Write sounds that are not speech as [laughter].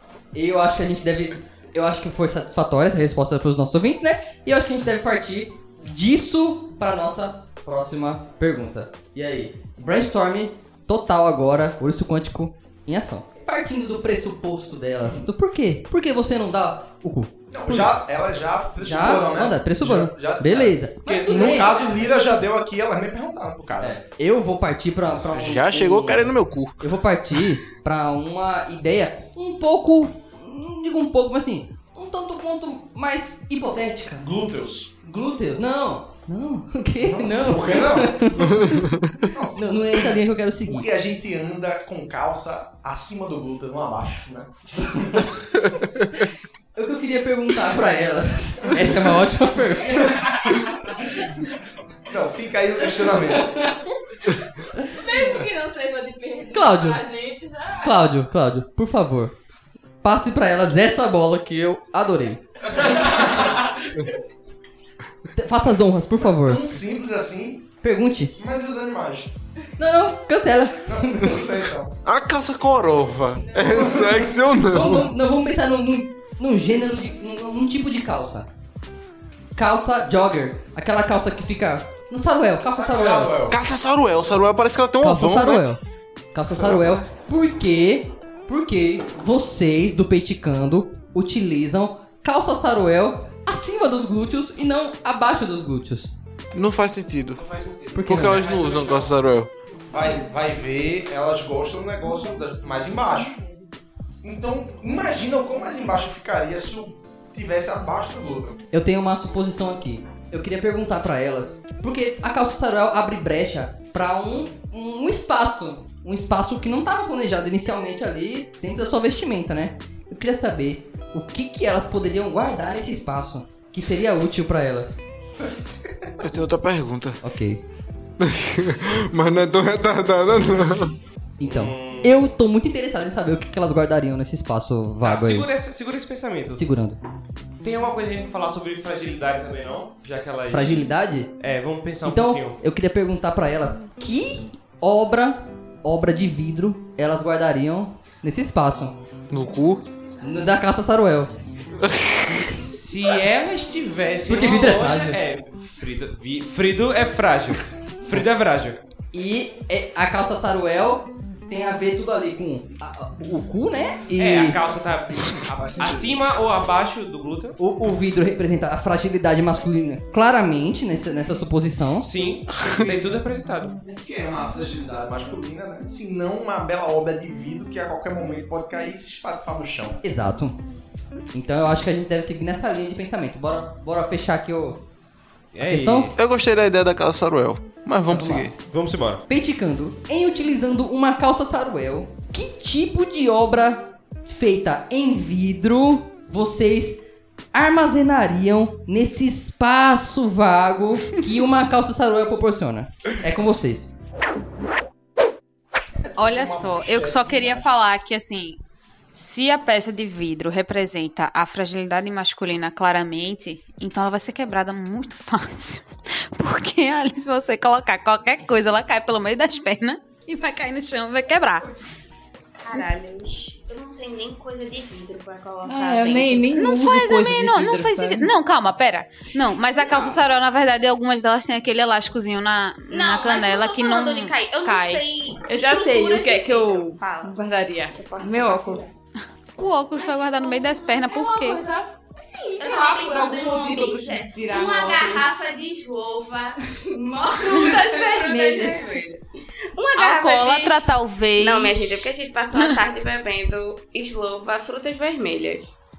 Eu acho que a gente deve. Eu acho que foi satisfatória essa resposta para os nossos ouvintes, né? E eu acho que a gente deve partir disso para nossa próxima pergunta. E aí? Brainstorm total agora, urso quântico em ação. Partindo do pressuposto delas, do porquê? Por que você não dá o cu? Não, já, ela já Já, pressuporam, né? manda, pressupondo. Já- já disseram. Beleza. Porque Mas tudo no bem. caso, Lira já deu aqui, elas nem perguntaram pro cara. É, eu vou partir pra. pra um- Já chegou o cara no meu cu. Eu vou partir pra uma ideia um pouco. Não digo um pouco, mas assim. Um tanto quanto mais hipotética. Glúteos. Glúteos? Não! Não, [laughs] o quê? Não. Por que não? Não, não é essa linha que eu quero seguir. Porque a gente anda com calça acima do glúteo, não abaixo, né? É O que eu queria perguntar pra elas. [laughs] Essa é uma ótima pergunta. Não, Então, fica aí o questionamento. Mesmo que não saiba de perder Cláudio. a gente já. Cláudio, Cláudio, por favor. Passe pra elas essa bola que eu [laughs] adorei. Te- Faça as honras, por favor. Tão Um simples assim, Pergunte. mas e os animais? Não, não, cancela. Não, pergunta aí, então. A calça corova. É sexy ou não? Vamos, vamos- não, vamos pensar num, num- num gênero, de, num, num tipo de calça. Calça jogger. Aquela calça que fica no saruel. Calça saruel. Samuel. Calça saruel. Saruel parece que ela tem um Calça ovão, né? saruel. Calça saruel. Por quê? Porque vocês do Peiticando utilizam calça saruel acima dos glúteos e não abaixo dos glúteos. Não faz sentido. Não faz sentido. Por né? que Porque não? elas não usam calça saruel. vai, vai ver, elas gostam do negócio da- mais embaixo. Então, imagina o quão mais embaixo ficaria se eu tivesse abaixo do glúteo. Eu tenho uma suposição aqui. Eu queria perguntar pra elas, porque a calça saruel abre brecha pra um, um espaço, um espaço que não tava planejado inicialmente ali dentro da sua vestimenta, né? Eu queria saber o que que elas poderiam guardar nesse espaço que seria útil pra elas. [laughs] Eu tenho outra pergunta. OK. [laughs] Mas não é tão retardada, não. Então, eu tô muito interessado em saber o que que elas guardariam nesse espaço Tá, vago aí. segura, esse, segura esse pensamento. Segurando. Tem alguma coisa que a gente falar sobre fragilidade também, não? Já que ela... Fragilidade? É, vamos pensar um Então, pouquinho. eu queria perguntar pra elas que obra, obra de vidro elas guardariam nesse espaço No cu. no- da calça Saruel. Se elas tivessem Porque uma vidro é loja- frágil. É, Frido, vi- Frido é frágil. Frido é frágil. E é, a calça Saruel tem a ver tudo ali com a- a- o cu, né? E É, a calça [laughs] tá a- acima ou abaixo do glúteo? o, o vidro representa a fragilidade masculina claramente nessa, nessa suposição. Sim, tem tudo representado. Que é uma fragilidade masculina, né? Se não uma bela obra de vidro que a qualquer momento pode cair e se espatufar no chão. Exato. Então eu acho que a gente deve seguir nessa linha de pensamento. Bora, bora fechar aqui o É questão? Eu gostei da ideia da calça saruel. Mas vamos Vamos lá. seguir. Vamos embora. Peiticando, em utilizando uma calça saruel, que tipo de obra feita em vidro vocês armazenariam nesse espaço vago que uma calça saruel proporciona? É com vocês. Olha só, eu só queria falar que assim, se a peça de vidro representa a fragilidade masculina claramente, então ela vai ser quebrada muito [laughs] fácil. Porque ali, se você colocar qualquer coisa, ela cai pelo meio das pernas e vai cair no chão e vai quebrar. Caralho, eu não sei nem coisa de vidro pra colocar. Ah, eu dentro. nem, nem Não uso faz a coisa de menor, não vidro, faz sabe? sentido. Não, calma, pera. Não, mas a calça sarol, na verdade, algumas delas têm aquele elásticozinho na, Ah. Não, na mas canela eu tô que não falando de cair. Eu cai. não sei. Eu já sei estruturas o que é de que eu vidro. Fala. guardaria. Eu posso Meu falar óculos. O óculos vai guardar no meio das pernas, É uma por quê? coisa. Sim, Eu sei tava lá, por pensando em algum uma motivo eu bicha, preciso tirar uma meu óculos. garrafa de [laughs] escova, Frutas vermelhas. uma garrafa de... Alcoólatra, talvez. Ah, Não, minha gente, é porque a gente passou a tarde bebendo escova, frutas vermelhas.